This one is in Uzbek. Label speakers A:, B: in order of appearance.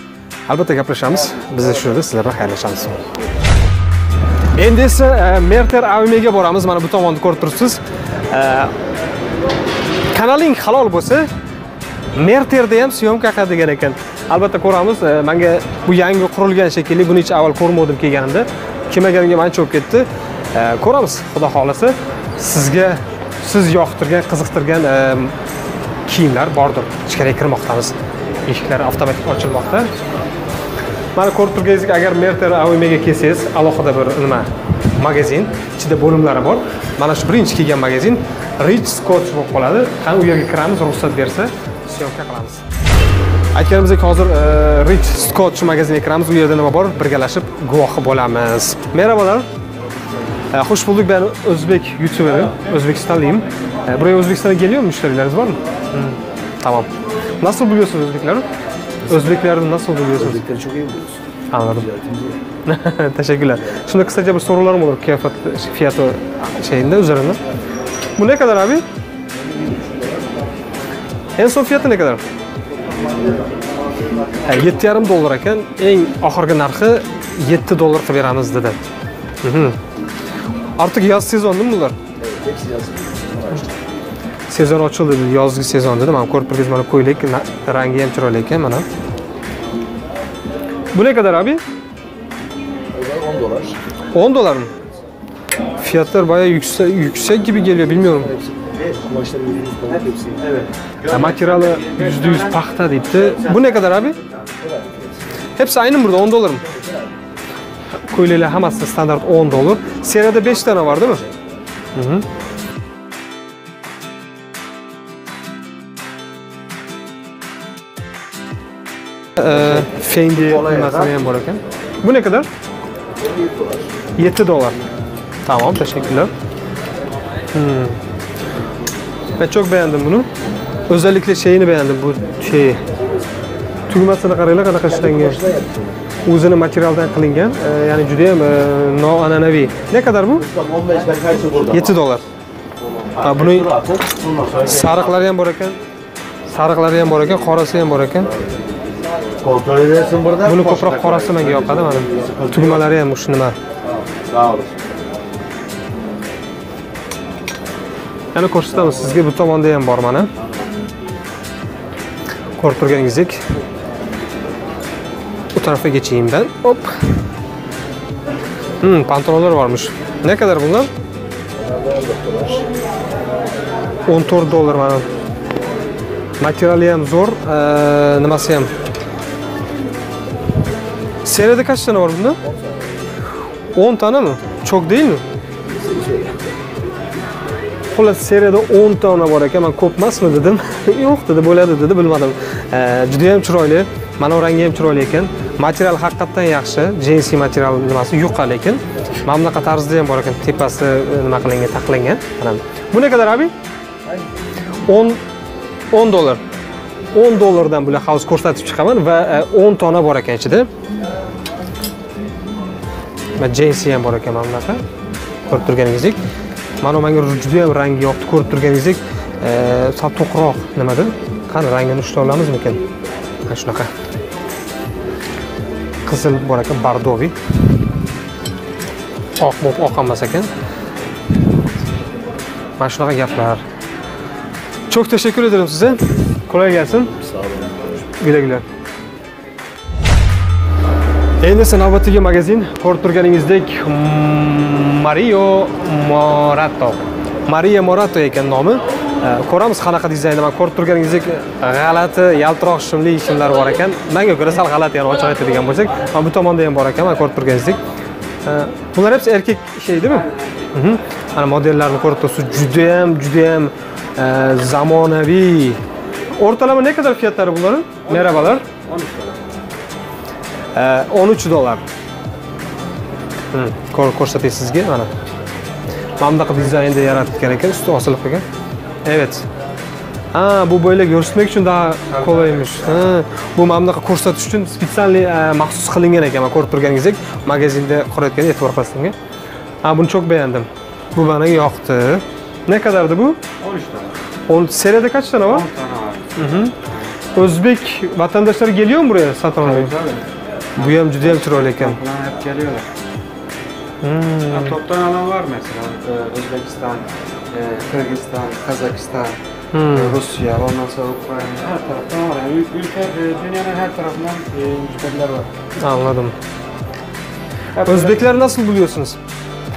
A: Albatta gaplashamiz. Biz shunda sizlar bilan xayrlashamiz. Endi esa e, merter avmega boramiz. Mana bu tomonni ko'rib turibsiz. E, Kanaling halol bo'lsa merterda ham syomka qil degan ekan. Albatta ko'ramiz. E, manga bu yangi qurilgan shekilli buni hech avval ko'rmadim kelganimda. Kelmaganimga mancha bo'lib ketdi. Ko'ramiz xudo xohlasa. Sizga siz yoqtirgan qiziqtirgan kiyimlar bordir. Ichkariga kirmoqdamiz. Eshiklar avtomatik ochilmoqda. Mana ko'rib turganingizdek agar merter avmega kelsangiz alohida bir nima? Magazin. Ichida bo'limlari bor. Mana shu birinchi kelgan magazin rich scotch bo'lib qoladi. Qani u yerga kiramiz ruxsat bersa syomka qilamiz. Aytganimizdek hozir e, rich scotch magaziniga kiramiz. U yerda nima bor? Birgalashib guvohi bo'lamiz. Merhabalar. E, Hoş bulduk ben Özbek youtuberim Özbekistanlıyım. E, buraya Özbekistan'a geliyor mu müşterileriniz var mı? Tamam. Nasıl buluyorsunuz Özbekleri? Özbekleri nasıl buluyorsunuz?
B: Özbekleri çok iyi biliyorsun.
A: Anladım. Teşekkürler. Şimdi kısaca bir sorularım olur kıyafet fiyatı şeyinde üzerinde. Bu ne kadar abi? En son fiyatı ne kadar? Yetti yarim dollar ekan eng oxirgi narxi yetti dollar qilib beramiz dedi artık yoz sezon değil mi bular
B: Hepsi yazık.
A: Sezon ochildi dedi yozgi sezon dedi mana ko'rib turganingiz mana ko'ylak rangi ham chiroyli ekan mana bu ne kadar abi
B: O da 10 dolar.
A: 10 dolar mı? Fiyatlar bayağı yüksek, yüksek gibi geliyor bilmiyorum.
B: Kumaşları hepsi. Evet.
A: Ya, materialı %100 pahta deyipti. Bu ne kadar abi? Hepsi aynı mı burada 10 dolar mı? Kolyeli hammasi standart 10 dolar. Seriyada 5 tane var değil mi? Hı hı. Fendi nimasi ham bor ekan. Bu ne kadar? 7 dolar. Tamam, teşekkürler. Hmm. Ben çok beğendim bunu. Özellikle şeyini beğendim bu şeyi. Tugmasini qaranglar qanaqa ishlangan. O'zini materialdan qilingan, e, ya'ni juda ham e, noan'anaviy. Ne kadar bu?
B: Tam 15 dakikası burada.
A: 7 dolar. Ha, buni sariqlari ham bor ekan. Sariqlari ham bor ekan, qorasi ham bor ekan.
B: Edersin burada.
A: Buni ko'proq qorasi menga yoqadi mana. Tugmalari ham shu nima.
B: Sağ olasın.
A: Yana ko'rsatamiz sizga bu tomonda ham bor mana. Ko'rib turganingizdek. Bu tarafa geçeyim ben. Hop. Hmm, pantolonlar varmış. Ne kadar bunlar? o'n to'rt dollar mana materiali ham zo'r nimasi ham seriyada kaç tane var bunda? 10 tane mi? Çok değil mi? xullas seriyada 10 tane bor ekan Men ko'p emasmi dedim. Yo'q dedi bo'ladi dedi bilmadim juda ham chiroyli mana rangi ham chiroyli ekan material haqiqatdan yaxshi jinsi material nimasi yuqa lekin mana bunaqa tarzda ham bor ekan tepasi e, nima qilingan taqlangan. mana bu ne kadar abi? 10 10 dollar. 10 dollardan bular hozir ko'rsatib chiqaman va e, 10 tona bor ekan ichida. Va jinsi ham bor ekan mana bunaqa. Ko'rib turganingizdek. Mana bu menga juda ham rangi yoqdi ko'rib turganingizdek. Sal to'qroq nimada? Qani rangini ushlab olamizmikan mana shunaqa. Qizil bor ekan bardoviy oq bo'lib oq emas ekan. Mana shunaqa gaplar. Çok teşekkür ederim size. Kolay gelsin.
B: Sağ olun.
A: güle güle endi esa navbatdagi magazin ko'rib turganingizdek mario morato. Mario morato ekan nomi. E, ko'ramiz qanaqa dizaynda mana ko'rib turganingizdek g'alati yaltiroq shimli shimlar bor ekan. Manga ko'ra sal g'alati yani ochiq aytadigan bo'lsak mana bu tomonda ham bor ekan mana ko'rib turganingizdek. E, Bular hepsi erkak şeydimi Mhm. mana modellarni ko'rib turibsiz. Judayam judayam ham zamonaviy. O'rtalama ne kadar fiyatlari bularning? merhabalar. 13 dolar. Hı, ko'r- ko'rsatay sizga mana. Mana bunaqa dizaynda yaratgan ekan usti osilib qolgan. Evet. Ha bu böyle görüşmek için daha kolaymış ha, bu mana bunaqa ko'rsatish uchun специальный e, maxsus qilingan ekan. Man ko'rib turganingizdek magazinda qurayotganda e'tibor qilasizlar ha buni çok beğendim. Bu bana yoqdi. Ne kadardı bu?
C: 13 tane.
A: 10 seriyada kaç tane var?
C: 10 tane var.
A: Özbek vatandaşları geliyor mu buraya satın almaya?
C: Tabii.
A: Bu hem cüdem chiroyli ekan.
C: Falan hep geliyorlar.
A: Hmm.
C: Ya toptan alan var mesela. Ee, Özbekistan, e, Kırgızistan, Kazakistan,
A: Hmm.
C: e, Rusya, ondan sonra Ukrayna. Her taraftan var. Yani ül- ülke, e, dünyanın her tarafından e, müşteriler var.
A: Anladım.
C: Hep
A: Özbekleri nasıl buluyorsunuz?